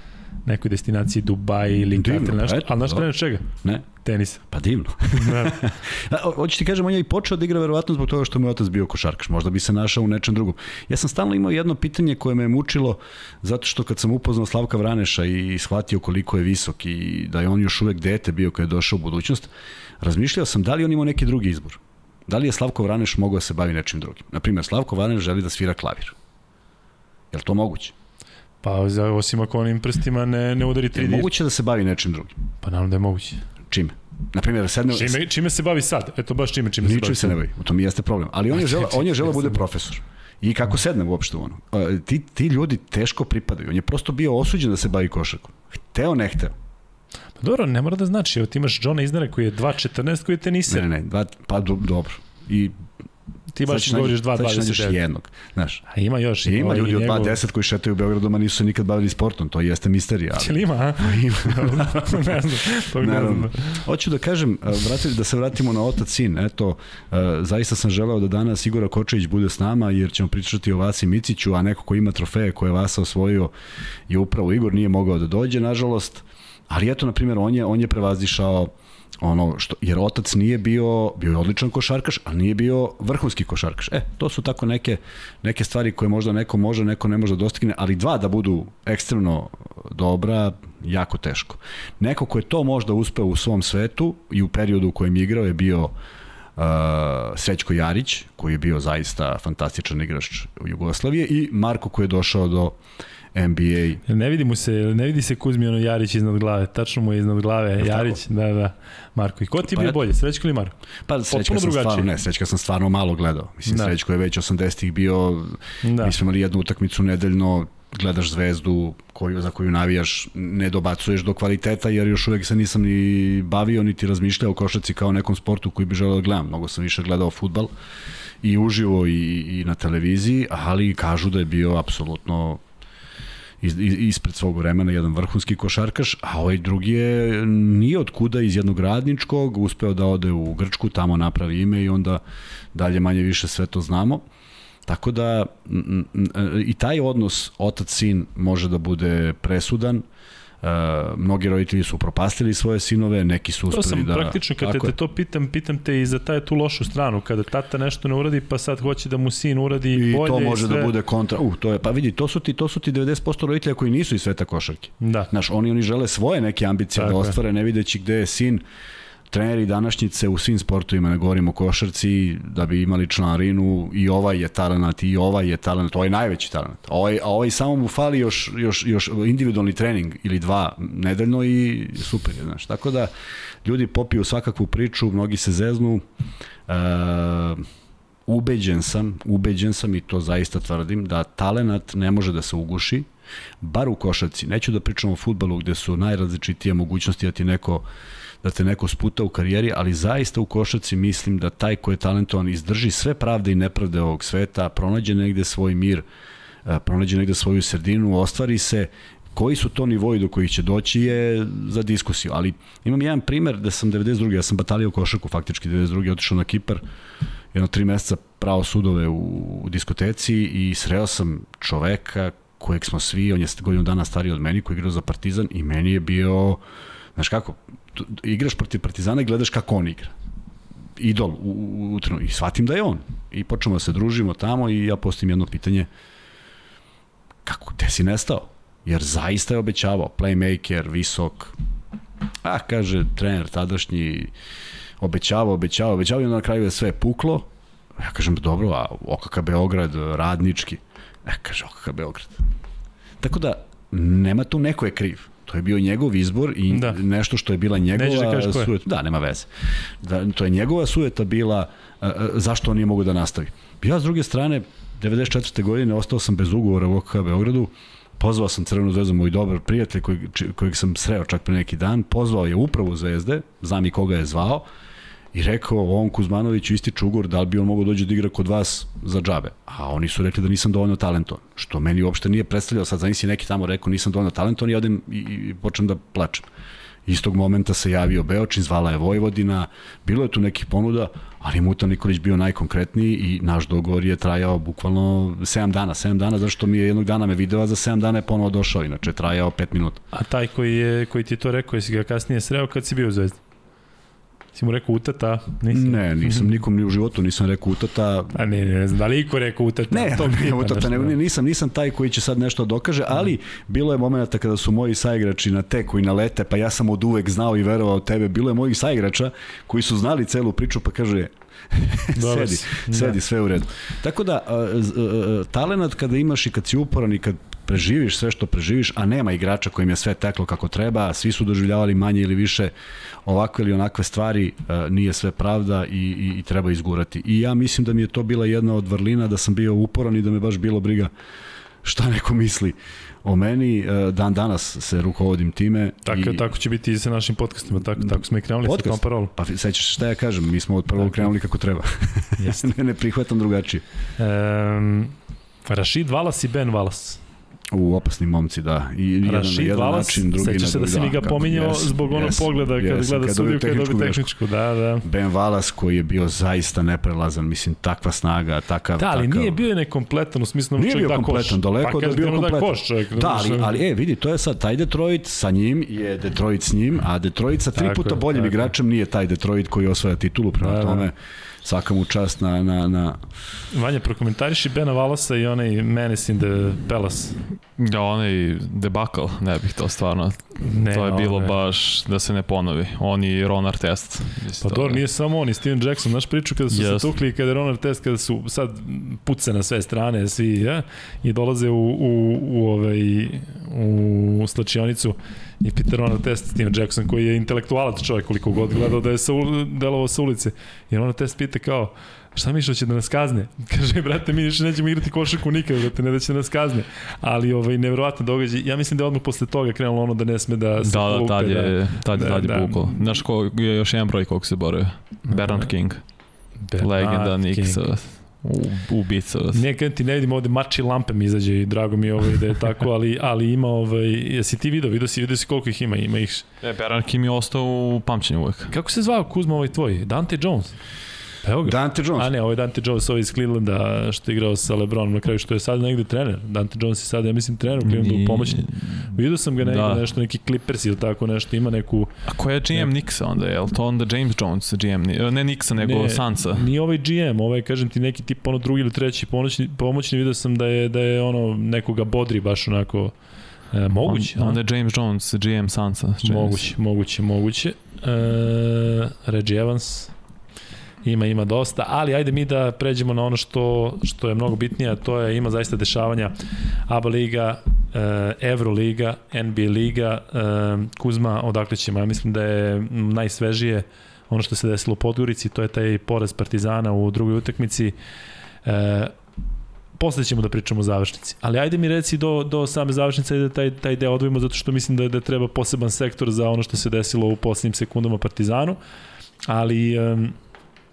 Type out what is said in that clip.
nekoj destinaciji Dubaj ili Katar nešto, ali znaš da. trener čega? Ne, Tenisa. pa divno. Da. A, ho- Hoću ti kažem, on je i počeo da igra verovatno zbog toga što mu je otac bio košarkaš. Možda bi se našao u nečem drugom. Ja sam stalno imao jedno pitanje koje me je mučilo, zato što kad sam upoznao Slavka Vraneša i shvatio koliko je visok i da je on još uvek dete bio kad je došao u budućnost, razmišljao sam da li on imao neki drugi izbor. Da li je Slavko Vraneš mogao da se bavi nečim drugim? Naprimjer, Slavko Vraneš želi da svira klavir. Je li to moguće? Pa osim ako onim prstima ne, ne udari Je 3 li moguće da se bavi nečim drugim? Pa naravno da je moguće. Čime? Naprimjer, sedne... Čime, čime se bavi sad? Eto baš čime, čime se bavi Ničim se ne bavi, u tom i jeste problem. Ali on je želeo, on je želeo da bude profesor. I kako sedne uopšte u ono. Ti, ti ljudi teško pripadaju. On je prosto bio osuđen da se bavi košarkom. Hteo, ne hteo. Pa dobro, ne mora da znači. Evo ti imaš Johna Isnera koji je 2.14 koji je teniser. Ne, ne, ne, dva, pa do, dobro. I Ti baš govoriš nađeš- sad ćeš nađeš 2.29. jednog. Znaš, A ima još. ima ovaj ljudi od njegov- 2.10 koji šetaju u Beogradom, a nisu se nikad bavili sportom. To jeste misterija. ali- Jel ima, a? ne znam, tog ne Naravno. znam. Hoću da kažem, a, vrati, da se vratimo na otac sin. Eto, a, zaista sam želeo da danas Igora Kočević bude s nama, jer ćemo pričati o Vasi Miciću, a neko ko ima trofeje koje je Vasa osvojio je upravo Igor, nije mogao da dođe, nažalost. Ali eto, na primjer, on je, on je prevazišao ono što jer otac nije bio bio je odličan košarkaš, a nije bio vrhunski košarkaš. E, to su tako neke neke stvari koje možda neko može, neko ne može da dostigne, ali dva da budu ekstremno dobra, jako teško. Neko ko je to možda uspeo u svom svetu i u periodu u kojem je igrao je bio Srećko Jarić, koji je bio zaista fantastičan igrač u Jugoslavije i Marko koji je došao do NBA. Ne vidi mu se, ne vidi se Kuzmi ono Jarić iznad glave, tačno mu je iznad glave Jel Jarić, tako? da, da. Marko, i ko ti je Pa bio bolje, Srećko ili Marko? Pa Srećka sam drugačije. stvarno, ne, Srećka sam stvarno malo gledao. Mislim, Da. Srećko je već 80-ih bio, Da. da. mi smo imali jednu utakmicu nedeljno, gledaš zvezdu koju, za koju navijaš, ne dobacuješ do kvaliteta, jer još uvek se nisam ni bavio, niti razmišljao o košaci kao nekom sportu koji bi želeo da gledam. Mnogo sam više gledao futbal i uživo i, i na televiziji, ali kažu da je bio apsolutno iz, ispred svog vremena jedan vrhunski košarkaš, a ovaj drugi je nije od kuda iz jednog radničkog, uspeo da ode u Grčku, tamo napravi ime i onda dalje manje više sve to znamo. Tako da i taj odnos otac-sin može da bude presudan. Uh, mnogi roditelji su propastili svoje sinove, neki su To uspeli sam da... praktično, kad te, te to pitam, pitam te i za taj tu lošu stranu, kada tata nešto ne uradi, pa sad hoće da mu sin uradi I bolje to može i sve. da bude kontra. Uh, to je, pa vidi, to su ti, to su ti 90% roditelja koji nisu iz sveta košarke. Da. Znaš, oni, oni žele svoje neke ambicije Tako da ostvare, ne videći gde je sin. Treneri današnjice u svim sportovima, ne govorimo o košarci, da bi imali članarinu i ovaj je talent i ovaj je talent, ovaj je najveći talent. A ovaj, a ovaj samo mu fali još, još, još individualni trening ili dva nedeljno i super je, znaš. Tako da ljudi popiju svakakvu priču, mnogi se zeznu, e, ubeđen sam, ubeđen sam i to zaista tvrdim, da talenat ne može da se uguši, bar u košarci. Neću da pričam o futbalu gde su najrazličitije mogućnosti da ti neko da te neko sputa u karijeri, ali zaista u košarci mislim da taj ko je talentovan izdrži sve pravde i nepravde ovog sveta, pronađe negde svoj mir, e, pronađe negde svoju sredinu, ostvari se, koji su to nivoji do kojih će doći je za diskusiju, ali imam jedan primer da sam 92. ja sam batalio košarku faktički 92. otišao na Kipar, jedno tri meseca pravo sudove u, u diskoteci i sreo sam čoveka kojeg smo svi, on je godinu dana stariji od meni, koji je igrao za Partizan i meni je bio, znaš kako, igraš protiv Partizana i gledaš kako on igra idol u, u, u trenu. i shvatim da je on. I počnemo da se družimo tamo i ja postavim jedno pitanje kako, gde si nestao? Jer zaista je obećavao, playmaker, visok, a kaže trener tadašnji, obećavao, obećavao, obećavao i na kraju je sve puklo. Ja kažem, dobro, a OKK Beograd, radnički. E, kaže, OKK Beograd. Tako da, nema tu neko je kriv. To je bio njegov izbor i Da. da. nešto što je bila da njegova je. sujeta. Da, nema veze. Da, to je njegova sujeta bila a, zašto on nije mogu da nastavi. Ja s druge strane, 94. godine ostao sam bez ugovora u OKK Beogradu, pozvao sam Crvenu zvezdu, moj dobar prijatelj kojeg, kojeg sam sreo čak pre neki dan, pozvao je upravu zvezde, znam i koga je zvao, i rekao ovom Kuzmanoviću ističe ugovor, da li bi on mogao dođe da igra kod vas za džabe. A oni su rekli da nisam dovoljno talentovan, što meni uopšte nije predstavljao, sad zamisli neki tamo rekao nisam dovoljno talentovan i odem i, i počnem da plačem. Istog momenta se javio Beočin, zvala je Vojvodina, bilo je tu nekih ponuda, ali Muta Nikolić bio najkonkretniji i naš dogovor je trajao bukvalno 7 dana. 7 dana, zašto mi je jednog dana me video, a za 7 dana je ponovo došao, inače trajao 5 minuta. A taj koji, je, koji ti je to rekao, jesi ga kasnije sreo kad si bio u Zvezdi? Si mu rekao utata? Nisi? Ne, nisam nikom ni u životu nisam rekao utata, A ne, ne, ne znam, da li iko rekao utata? Ne, Tog ne, utata, nešto, ne, da. nisam, nisam taj koji će sad nešto dokaže, ali bilo je momenta kada su moji saigrači na te koji nalete, pa ja sam od uvek znao i verovao tebe, bilo je mojih saigrača koji su znali celu priču, pa kaže, Dobro sedi, sedi, Da. sve u redu. Tako da, a, a, talenat kada imaš i kad si uporan i kad preživiš sve što preživiš, a nema igrača kojim je sve teklo kako treba, svi su doživljavali manje ili više ovakve ili onakve stvari, a, nije sve pravda i, i, i treba izgurati. I ja mislim da mi je to bila jedna od vrlina, da sam bio uporan i da me baš bilo briga šta neko misli o meni. E, Dan danas se rukovodim time. Tako, i, tako će biti i sa našim podcastima, tako, tako smo i krenuli sa tom Podcast? parolom. Pa sećaš se šta ja kažem, mi smo od prvog krenuli kako treba. Ne, ne prihvatam drugačije. Um, Rashid Valas i Ben Valas. U opasni momci, da. I jedan Rašid jedan Valas, način, drugi na sećaš se da si mi ga kako- pominjao jesam, zbog onog jesam, pogleda kada jesam, gleda kad sudiju kada dobije tehničku tehničku, da, da. Ben Valas koji je bio zaista neprelazan, mislim, takva snaga, takav... Da, ali takav... nije bio nekompletan u smislu da Nije bio da kompletan, koš. daleko pa, da je bio kompletan. Da, koš, čovjek, Da, ali, ali e, vidi, to je sad taj Detroit, sa njim je Detroit s njim, a Detroit sa tri puta boljim igračem nije taj Detroit koji osvaja titulu, prema Da, da. Svaka mu čast na, na, na... Vanja, prokomentariši Bena Valasa i onaj Menace in the Palace. Da, onaj debakal, ne bih to stvarno. Ne, to je bilo ove. baš da se ne ponovi. On i Ron Artest. Pa dobro, nije samo on i Steven Jackson, znaš priču kada su Yes. se tukli i kada je Ron Artest, kada su sad puce na sve strane, svi, ja, i dolaze u, u, u, ovaj, u slačionicu i pita Ron Artest, Steven Jackson, koji je intelektualac čovjek koliko god gledao da je sa, delovao sa ulice. I Ron Artest pita kao, šta misliš će da nas kazne? Kaže, brate, mi više nećemo igrati košarku nikad, brate, ne da će nas kazne. Ali ovaj, nevjerovatno događaj. Ja mislim da je odmah posle toga krenulo ono da ne sme da se Da, da, tad je, tad, Da, da, tad je da. bukalo. Znaš ko je još jedan broj koliko se borio? Bernard King. Bernard Legenda King. Ubica. Ne, kad ti ne vidim ovde mači lampe mi izađe i drago mi je ovaj da je tako, ali, ali ima ovaj, jesi ti video, video si, video si koliko ih ima, ima ih. Ne, Bernard King je ostao u pamćenju uvek. Kako se zvao Kuzma ovaj tvoj? Dante Jones? Evo ga. Dante Jones. A ne, ovo je Dante Jones, ovaj iz Clevelanda što je igrao sa Lebronom na kraju, što je sad negde trener. Dante Jones je sad, ja mislim, trener u Clevelandu u pomoćni. Vidio sam ga negde Da. nešto, neki Clippers ili tako nešto, ima neku... A ko je GM Nixa onda? Je li to onda James Jones GM? Ne Nixa, nego Ne, Sansa. Nije ovaj GM, ovaj, kažem ti, neki tip ono drugi ili treći pomoćni, pomoćni vidio sam da je, da je ono nekoga bodri baš onako e, moguće. On, onda je James Jones GM Sansa. se. Moguće, moguće, moguće. E, Reggie Evans ima, ima dosta, ali ajde mi da pređemo na ono što, što je mnogo bitnije, to je, ima zaista dešavanja ABA liga, e, Euro liga, NBA liga, e, Kuzma, odakle ćemo, ja mislim da je najsvežije ono što se desilo u Podgorici, to je taj poraz Partizana u drugoj utakmici. E, posle ćemo da pričamo o završnici. Ali ajde mi reci do, do same završnice da taj, taj deo odvojimo zato što mislim da, da treba poseban sektor za ono što se desilo u poslednjim sekundama Partizanu. Ali um,